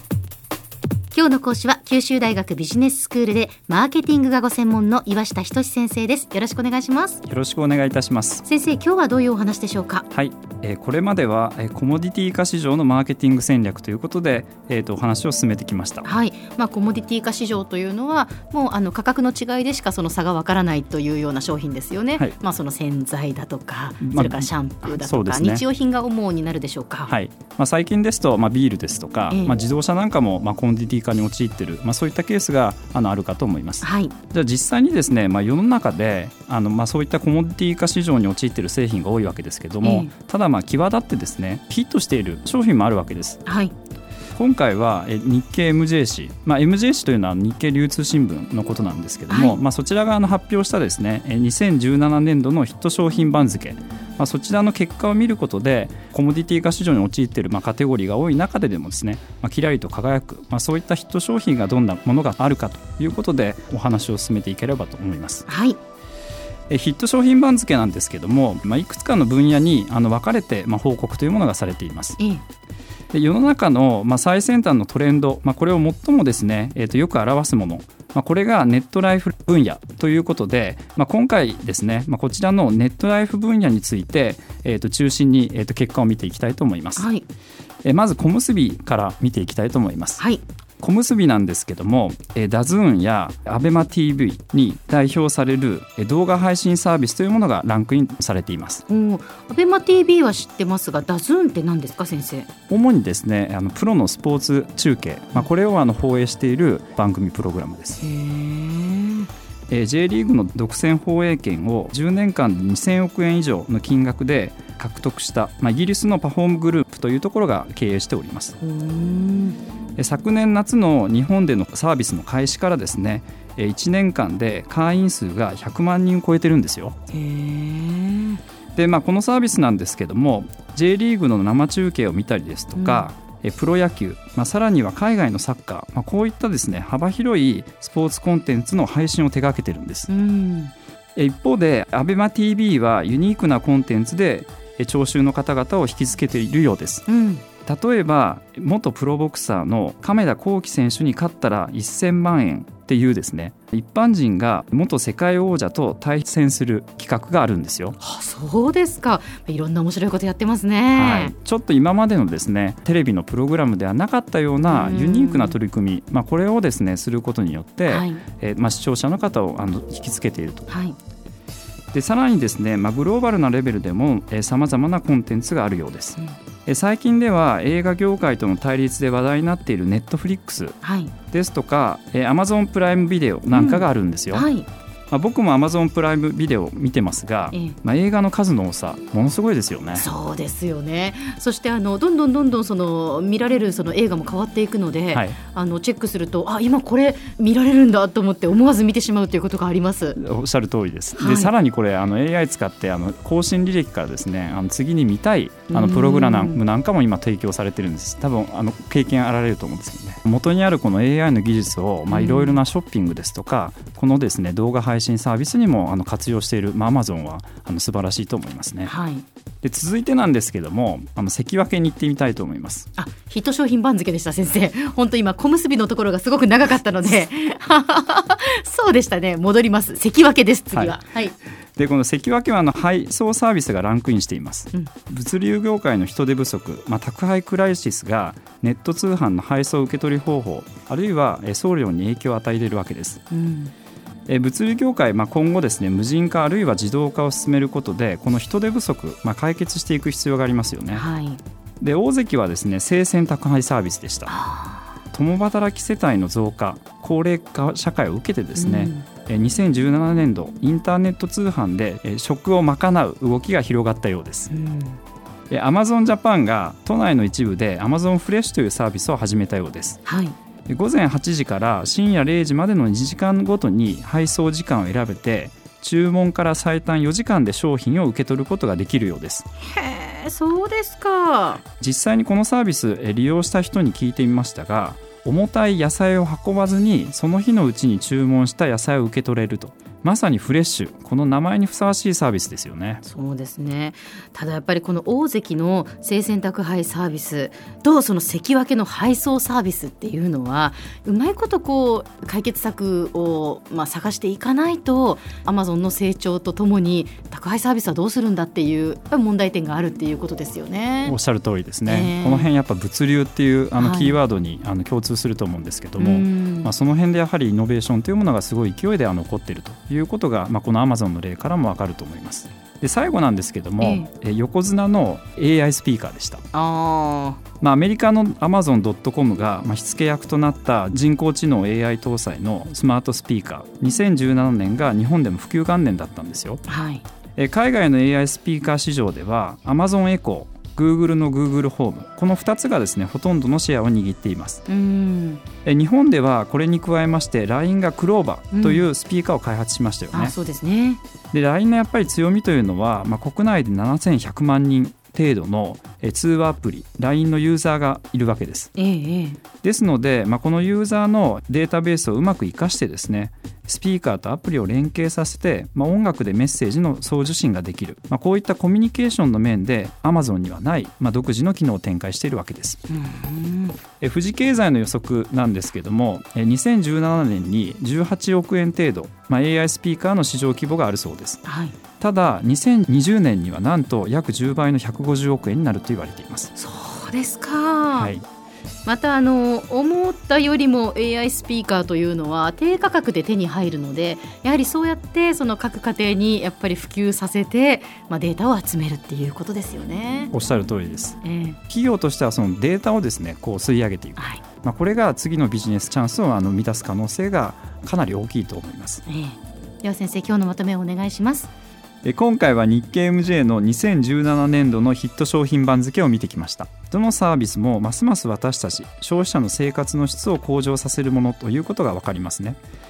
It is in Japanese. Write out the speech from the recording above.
今日の講師は九州大学ビジネススクールでマーケティングがご専門の岩下仁先生です。よろしくお願いします。よろしくお願いいたします。先生今日はどういうお話でしょうか？はい、えー、これまでは、えー、コモディティ化市場のマーケティング戦略ということで、えーと、お話を進めてきました。はい。まあコモディティ化市場というのはもうあの価格の違いでしかその差がわからないというような商品ですよね、はい、まあその洗剤だとかそれからシャンプーだとか、ね、日用品が主になるでしょうか？はい。まあ最近ですとまあビールですとか、えー、まあ自動車なんかもまあコモディティ化に陥っているまあ、そういったケースがあのあるかと思います。はい、じゃあ実際にですね、まあ、世の中であの、まあ、そういったコモディティ化市場に陥っている製品が多いわけですけども、えー、ただまあ際立ってですねヒットしている商品もあるわけです。はい今回は日経 MJ 誌、まあ、MJ 誌というのは日経流通新聞のことなんですけども、はい、まあ、そちら側の発表したですね2017年度のヒット商品番付、まあ、そちらの結果を見ることでコモディティ化市場に陥っているまあカテゴリーが多い中ででもですね、まあ、キラリと輝く、まあ、そういったヒット商品がどんなものがあるかということでお話を進めていければと思います。はい。ヒット商品番付なんですけども、まあ、いくつかの分野にあの分かれて、まあ、報告というものがされています。で世の中の、まあ、最先端のトレンド、まあ、これを最もですね、えー、とよく表すもの、まあ、これがネットライフ分野ということで、まあ、今回ですね、まあ、こちらのネットライフ分野について、えー、と中心に、えー、と結果を見ていきたいと思います。はい、えまず小結びから見ていきたいと思います。はい小結びなんですけども、えダズーンや ABEMATV に代表される動画配信サービスというものがランクインされています。ABEMATV は知ってますが、ダズーンって何ですか先生？主にですね、あのプロのスポーツ中継、まあこれをあの放映している番組プログラムです。え J リーグの独占放映権を10年間で2000億円以上の金額で獲得した、まあ、イギリスのパフォームグループというところが経営しております。昨年夏の日本でのサービスの開始からですね1年間で会員数が100万人を超えてるんですよ。でまあ、このサービスなんですけども J リーグの生中継を見たりですとか、うん、プロ野球、まあ、さらには海外のサッカー、まあ、こういったですね幅広いスポーツコンテンツの配信を手掛けてるんです。うん、一方で ABEMATV はユニークなコンテンツで聴衆の方々を引きつけているようです。うん。例えば元プロボクサーの亀田光輝選手に勝ったら1000万円っていうですね一般人が元世界王者と対戦する企画があるんですよ。あそうですか。いろんな面白いことやってますね、はい、ちょっと今までのですねテレビのプログラムではなかったようなユニークな取り組み、まあ、これをですねすることによって、はい、えー、まあ、視聴者の方をあの引きつけていると。はいでさらにですね、まあ、グローバルなレベルでもさまざまなコンテンツがあるようです。うん最近では映画業界との対立で話題になっているネットフリックスですとか、はい、アマゾンプライムビデオなんかがあるんですよ。うんはいまあ、僕もアマゾンプライムビデオ見てますが、ええ、まあ、映画の数の多さものすごいですよね。そうですよね。そしてあのどんどんどんどんその見られるその映画も変わっていくので、はい、あのチェックするとあ今これ見られるんだと思って思わず見てしまうということがあります。おっしゃる通りです。はい、でさらにこれあの AI 使ってあの更新履歴からですねあの次に見たいあのプログラムなんかも今提供されてるんです。多分あの経験あられると思うんですよね。元にあるこの AI の技術をいろいろなショッピングですとかこのですね動画配信サービスにもあの活用している、まあ、アマゾンはあの素晴らしいと思いますね。はい、で続いてなんですけどもあの関脇に行ってみたいと思います。あヒット商品番付でした先生。本当今小結びのところがすごく長かったので。そうでしたね。戻ります。関脇です次は。はい、はいでこの関脇はあの配送サービスがランクインしています、うん、物流業界の人手不足、まあ、宅配クライシスがネット通販の配送受け取り方法あるいは送料に影響を与えているわけです、うん。え物流業界、まあ、今後ですね無人化あるいは自動化を進めることでこの人手不足、まあ、解決していく必要がありますよね。はい、で大関はですね生鮮宅配サービスでした。共働き世帯の増加高齢化社会を受けてですね、うん、2017年度インターネット通販で食を賄う動きが広がったようです。アマゾンジャパンが都内の一部でアマゾンフレッシュというサービスを始めたようです。はい。午前8時から深夜0時までの2時間ごとに配送時間を選べて注文から最短4時間で商品を受け取ることができるようです。へえそうですか。実際にこのサービス利用した人に聞いてみましたが重たい野菜を運ばずにその日のうちに注文した野菜を受け取れると。まさにフレッシュ。この名前にふさわしいサービスですよね。そうですね。ただやっぱりこの大関の生鮮宅配サービスとその関脇の配送サービスっていうのはうまいことこう解決策をまあ探していかないとアマゾンの成長とともに宅配サービスはどうするんだっていう問題点があるっていうことですよね。おっしゃる通りですね、えー、この辺やっぱ物流っていうあのキーワードに、あの共通すると思うんですけども、まあ、その辺でやはりイノベーションというものがすごい勢いであの起こっているということが、まあ、このアマゾンの例からも分かると思います。で最後なんですけども、ええ、横綱の AI スピーカーでした。あ、まあ、アメリカのアマゾン・ドットコムが、まあ、火付け役となった人工知能 AI 搭載のスマートスピーカー2017年が日本でも普及元年だったんですよ、はい、え海外の AI スピーカー市場ではアマゾンエコー Google の Google ホームこの2つがですねほとんどのシェアを握っています。え日本ではこれに加えまして LINE がクローバーというスピーカーを開発しましたよね、そうですね。で LINE のやっぱり強みというのは、まあ、国内で7100万人程度の通話アプリ LINE のユーザーがいるわけです。ええ、ですので、まあ、このユーザーのデータベースをうまく生かしてですねスピーカーとアプリを連携させて、まあ、音楽でメッセージの送受信ができる、まあ、こういったコミュニケーションの面で Amazon にはない、まあ、独自の機能を展開しているわけです。え富士経済の予測なんですけども2017年に18億円程度、まあ、AI スピーカーの市場規模があるそうです。はいただ2020年にはなんと約10倍の150億円になると言われています。そうですか、はい、またあの思ったよりも AI スピーカーというのは低価格で手に入るのでやはりそうやってその各家庭にやっぱり普及させて、まあ、データを集めるっていうことですよね。おっしゃる通りです、えー、企業としてはそのデータをですねこう吸い上げていく、はい、まあ、これが次のビジネスチャンスをあの満たす可能性がかなり大きいと思います、えー、では先生今日のまとめをお願いします今回は日経 MJ の2017年度のヒット商品番付を見てきました。どのサービスもますます私たち消費者の生活の質を向上させるものということが分かりますね。